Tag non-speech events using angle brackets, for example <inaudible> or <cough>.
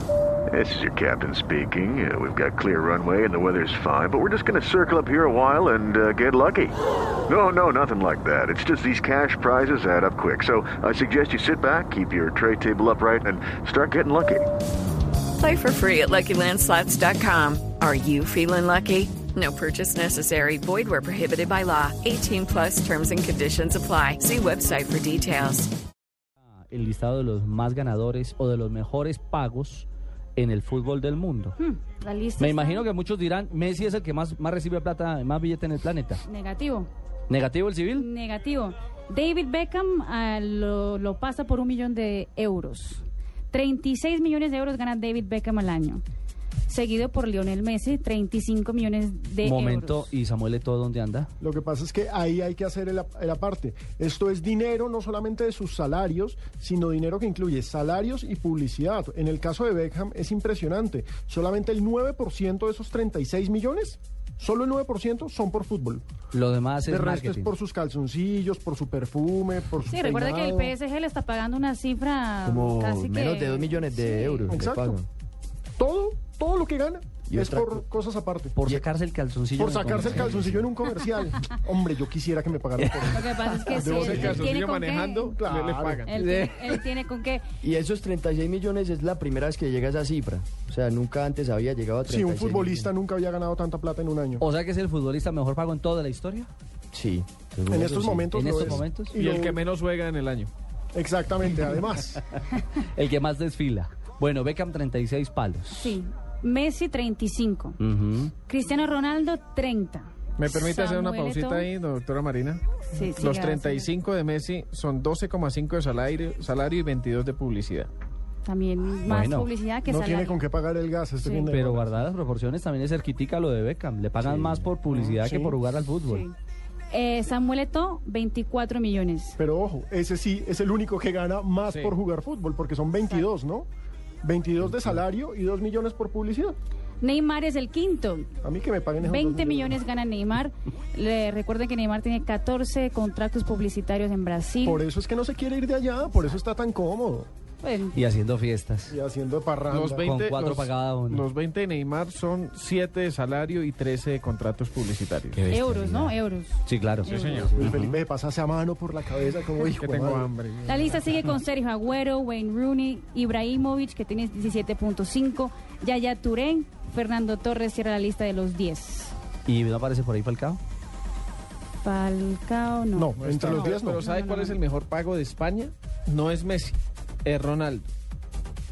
This is your captain speaking. Uh, we've got clear runway and the weather's fine, but we're just going to circle up here a while and uh, get lucky. No, no, nothing like that. It's just these cash prizes add up quick. So I suggest you sit back, keep your tray table upright, and start getting lucky. Play for free at LuckyLandSlots.com. Are you feeling lucky? No purchase necessary. Void where prohibited by law. 18 plus terms and conditions apply. See website for details. El listado de los más ganadores o de los mejores pagos en el fútbol del mundo. La lista Me está imagino que muchos dirán, Messi es el que más, más recibe plata, más billete en el planeta. negativo. ¿Negativo el civil? Negativo. David Beckham ah, lo, lo pasa por un millón de euros. 36 millones de euros gana David Beckham al año. Seguido por Lionel Messi, 35 millones de Momento, euros. ¿y Samuel todo dónde anda? Lo que pasa es que ahí hay que hacer el, ap- el aparte. Esto es dinero no solamente de sus salarios, sino dinero que incluye salarios y publicidad. En el caso de Beckham es impresionante. Solamente el 9% de esos 36 millones, solo el 9% son por fútbol. Lo demás De es resto es marketing. por sus calzoncillos, por su perfume, por su Sí, recuerda que el peinado. PSG le está pagando una cifra Como casi menos que- de 2 millones de Sí. euros. Exacto. Le pagan. Todo, todo lo que gana Y es otra por co- cosas aparte. Por Y- sacarse el calzoncillo. por en el sacarse el comercio. calzoncillo en un comercial. Hombre, yo quisiera que me pagaran por Lo eso. que pasa es que sí, Debo él, ser él caso, tiene con manejando, qué. Claro. le, le pagan. Él, tiene- él tiene con qué. Y esos 36 millones es la primera vez que llega a esa cifra. O sea, nunca antes había llegado a 36 Sí, un futbolista millones. nunca había ganado tanta plata en un año. O sea que es el futbolista mejor pago en toda la historia. Sí. seguro En que estos sí. momentos. En lo estos es. momentos. Y el lo- que menos juega en el año. <laughs> Exactamente, además. El que más desfila. Bueno, Beckham 36 palos. Sí. Messi, 35. Ujú. Cristiano Ronaldo, 30. ¿Me permite hacer una Samuel pausita Eto'o. ahí, doctora Marina? Sí, sí, Los ya, 35 de Messi son 12,5 de salario, salario y 22 de publicidad. También más Bueno. publicidad que no salario. tiene con qué pagar el gas este Sí. fin de Pero semana. guardadas las proporciones también es cerquitica lo de Beckham. Le pagan más por publicidad que Sí. por jugar al Sí. fútbol. Eh, Samuel Eto'o, 24 millones. Pero ojo, ese sí es el único que gana más Sí. por jugar fútbol, porque son 22, ¿no? 22 de salario y 2 millones por publicidad. Neymar es el quinto. A mí que me paguen esos 20 dos millones gana Neymar. Le recuerden que Neymar tiene 14 contratos publicitarios en Brasil. Por eso es que no se quiere ir de allá, por eso está tan cómodo Pues, Y haciendo fiestas. y haciendo parranda. Los 20, cuatro los, pa' cada uno. los 20 de Neymar son 7 de salario y 13 de contratos publicitarios. Qué euros, bestialidad. ¿no? este, Euros. Sí, claro. Luis Felipe se pasa esa mano por la cabeza como Es hijo. <laughs> que de tengo madre. hambre. La lista sigue con Sergio Agüero, Wayne Rooney, Ibrahimovic, que tiene 17.5, Yaya Touré, Fernando Torres cierra la lista de los 10. ¿Y no aparece por ahí Falcao? Falcao, no. No, entre Pero- los 10 no. Pero ¿sabe No, no, cuál no, es no. el mejor pago de España? No es Messi, es Ronaldo.